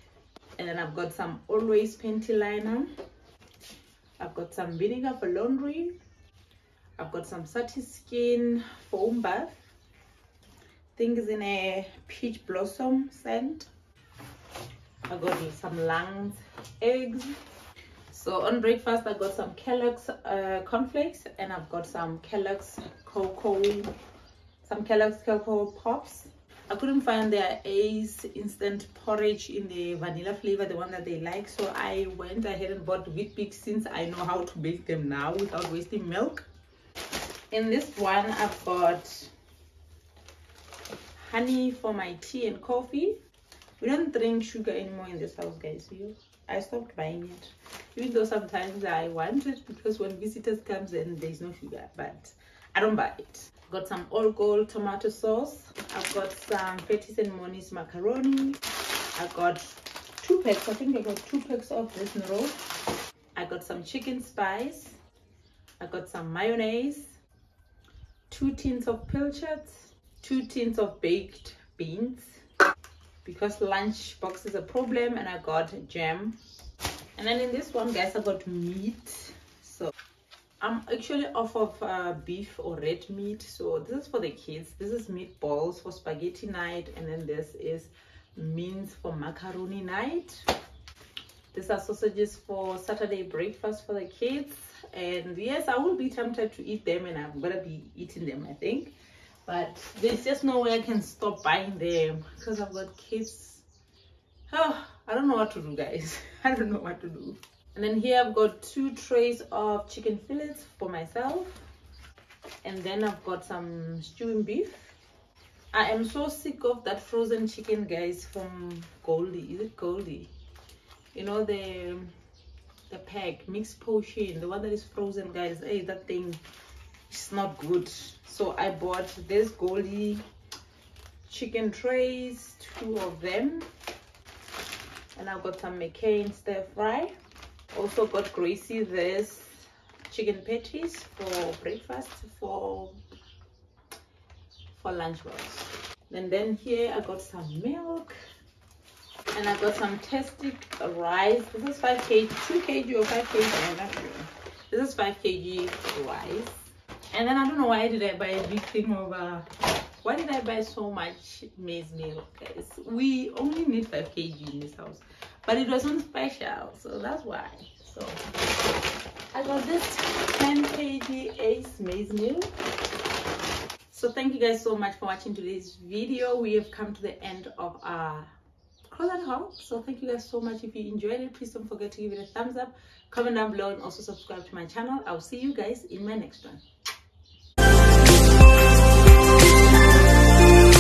And then I've got some Always Panty Liner. I've got some vinegar for laundry. I've got some Sati Skin foam bath things in a peach blossom scent. I got some lungs eggs. So on breakfast i got some kellogg's uh, cornflakes and i've got some kellogg's cocoa some kellogg's cocoa pops. I couldn't find their ace instant porridge in the vanilla flavor the one that they like so i went ahead and bought Weet-Bix since i know how to make them now without wasting milk. In this one i've got honey for my tea and coffee. We don't drink sugar anymore in this house guys. You i stopped buying it. Even though sometimes i want it because when visitors comes and there's no sugar but i don't buy it. Got some all gold tomato sauce. I've got some Fatti's and Moni's macaroni. I got two packs. I think i got two packs of this noodle I got some chicken spice. I got some mayonnaise, two tins of pilchards, two tins of baked beans because lunch box is a problem and I got jam. And then in this one guys I got meat. So I'm actually off of uh, beef or red meat. So this is for the kids. This is meatballs for spaghetti night and then this is mince for macaroni night. These are sausages for Saturday breakfast for the kids and yes i will be tempted to eat them and i'm gonna be eating them i think but there's just no way i can stop buying them because i've got kids. Oh i don't know what to do guys. I don't know what to do. And then here i've got two trays of chicken fillets for myself. And then i've got some stewing beef. I am so sick of that frozen chicken guys from Goldi. Is it Goldi? You know the the pack mixed portion the one that is frozen guys. Hey that thing is not good so i bought this Goldi chicken trays two of them and i've got some mccain stir fry also got gracie this chicken patties for breakfast for for lunch box and then here i got some milk and I got some Tastic rice. This is 5 kg, 2 kg or 5 kg. This is 5 kg rice. And then I don't know why did I buy a big thing of, uh, why did I buy so much maize meal, guys? We only need 5 kg in this house. But it was on special, so that's why. So I got this 10 kg ace maize meal. So thank you guys so much for watching today's video. We have come to the end of our closet haul so thank you guys so much if you enjoyed it please don't forget to give it a thumbs up comment down below and also subscribe to my channel i'll see you guys in my next one